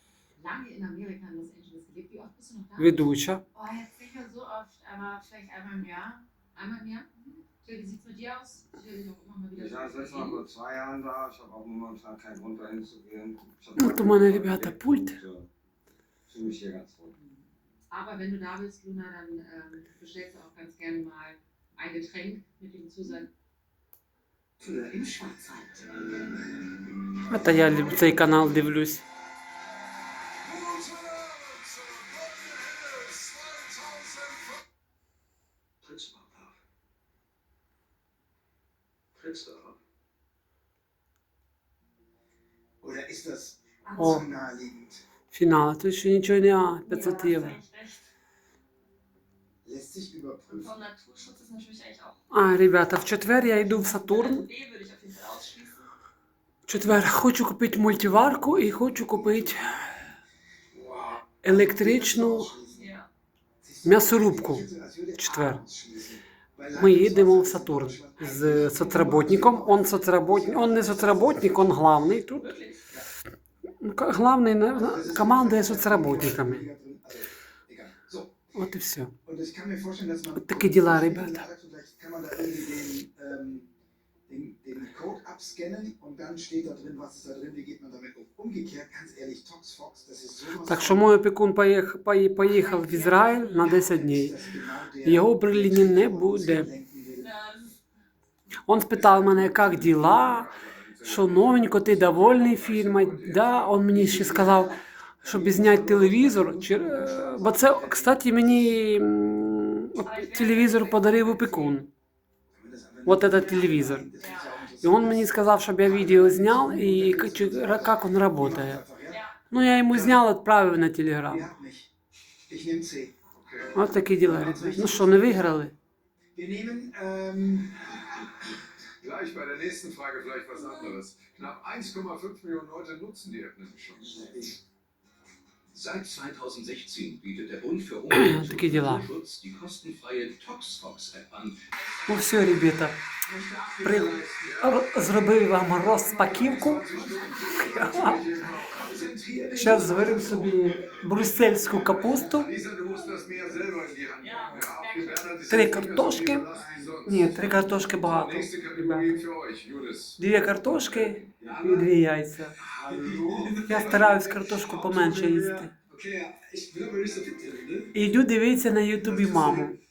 Ведуча. Wie sieht es mit dir aus? Ich auch immer mal war das Mal vor zwei Jahren da. Ich habe auch momentan keinen Grund, dahin zu gehen. Du meine liebe Pult. Ich äh, fühle mich hier ganz wohl. Aber wenn du da bist, Luna, dann ähm, bestellst du auch ganz gerne mal ein Getränk mit ihm zusammen. dem Zusatz. Це я цей канал дивлюсь. Pritzbach. Oder ist das Oh. zu naheliegend? Фінал. Ще нічого не а, 500 Ja, євро. hast eigentlich recht. Lässt sich Und überprüfen. vom Naturschutz ist natürlich eigentlich auch. А, ребята, в четвер я йду в Сатурн. В четвер хочу купити мультиварку і хочу купити електричну м'ясорубку. В четвер. Ми їдемо в Сатурн з соцработником. Он соцработник, он не соцработник, он главний тут. Ка- Главний командує соцработниками. Вот и все. Вот такие дела, ребята. Den, den, Code abscannen und dann steht da drin, was ist da drin, wie geht man damit um. Umgekehrt, ganz ehrlich, ToxFox, das ist sowas. Так що мой опікун поїх- поїхав в Ізраїль на 10 днів. Його в Берліні не буде. Он спитав мене, як діла, що новенько, ти довольний фільмом. Да, він мені ще сказав, щоб зняти телевізор. Е, бо це, кстати, мені телевізор подарив опікун. Вот этот телевизор. І він мені сказав, щоб я відео зняв і як він працює. Ну, я йому зняв, відправив на телеграм. Такі діла. ребята. Ну що, не ähm, Gleich bei der nächsten Frage vielleicht was anderes. Knapp 1,5 Millionen Leute nutzen die App nämlich schon. Seit 2016 bietet der Bund für Umwelt und. Naturschutz die kostenfreie ToxFox-App an. Ну все, ребята. При... Зробив вам розпаківку. Зараз зварив собі брюссельську капусту. Три картошки. Ні, три картошки багато. Дві картошки і дві яйця. Я стараюсь картошку поменше їсти. І йду дивитися на Ютубі маму.